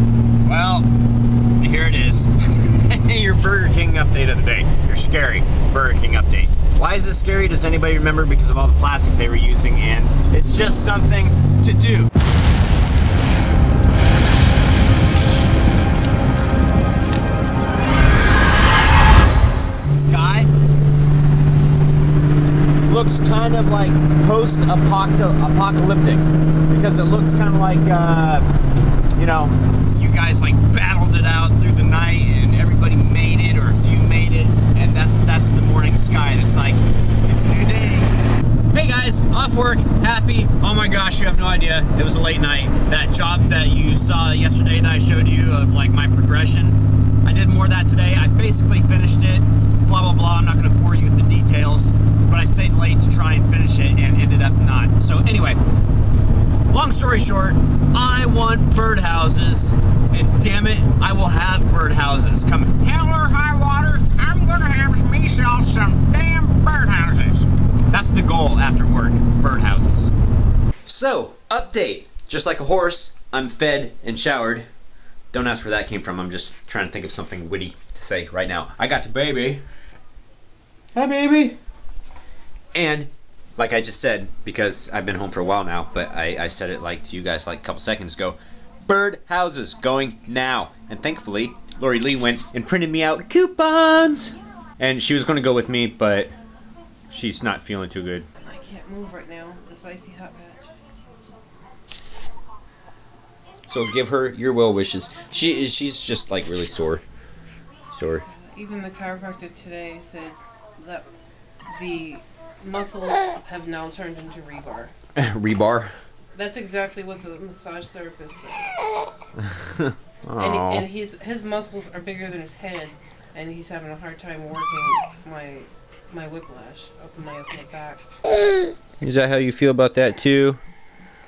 Well, here it is. Your Burger King update of the day. Your scary Burger King update. Why is it scary? Does anybody remember? Because of all the plastic they were using, and it's just something to do. Looks kind of like post-apocalyptic because it looks kind of like, uh, you know, you guys like battled it out through the night and everybody made it or a few made it, and that's that's the morning sky. It's like it's a new day. Hey guys, off work, happy. Oh my gosh, you have no idea. It was a late night. That job that you saw yesterday that I showed you of like my progression, I did more of that today. I basically finished it. Blah blah blah. I'm not going to bore you with the details, but I stayed late to try and finish it and ended up not. So anyway, long story short, I want birdhouses, and damn it, I will have birdhouses. Come hell or high water, I'm gonna have myself some damn birdhouses. That's the goal after work, birdhouses. So, update. Just like a horse, I'm fed and showered. Don't ask where that came from. I'm just trying to think of something witty to say right now. I got the baby. Hi, baby. And like I just said, because I've been home for a while now, but I, I said it like to you guys like a couple seconds ago. Bird houses going now. And thankfully, Lori Lee went and printed me out coupons. And she was going to go with me, but she's not feeling too good. I can't move right now. This icy hot patch. So give her your well wishes. She is she's just like really sore. Sore. Even the chiropractor today said that the muscles have now turned into rebar. Rebar. That's exactly what the massage therapist said. and, he, and he's his muscles are bigger than his head, and he's having a hard time working my my whiplash up my up my back. Is that how you feel about that too?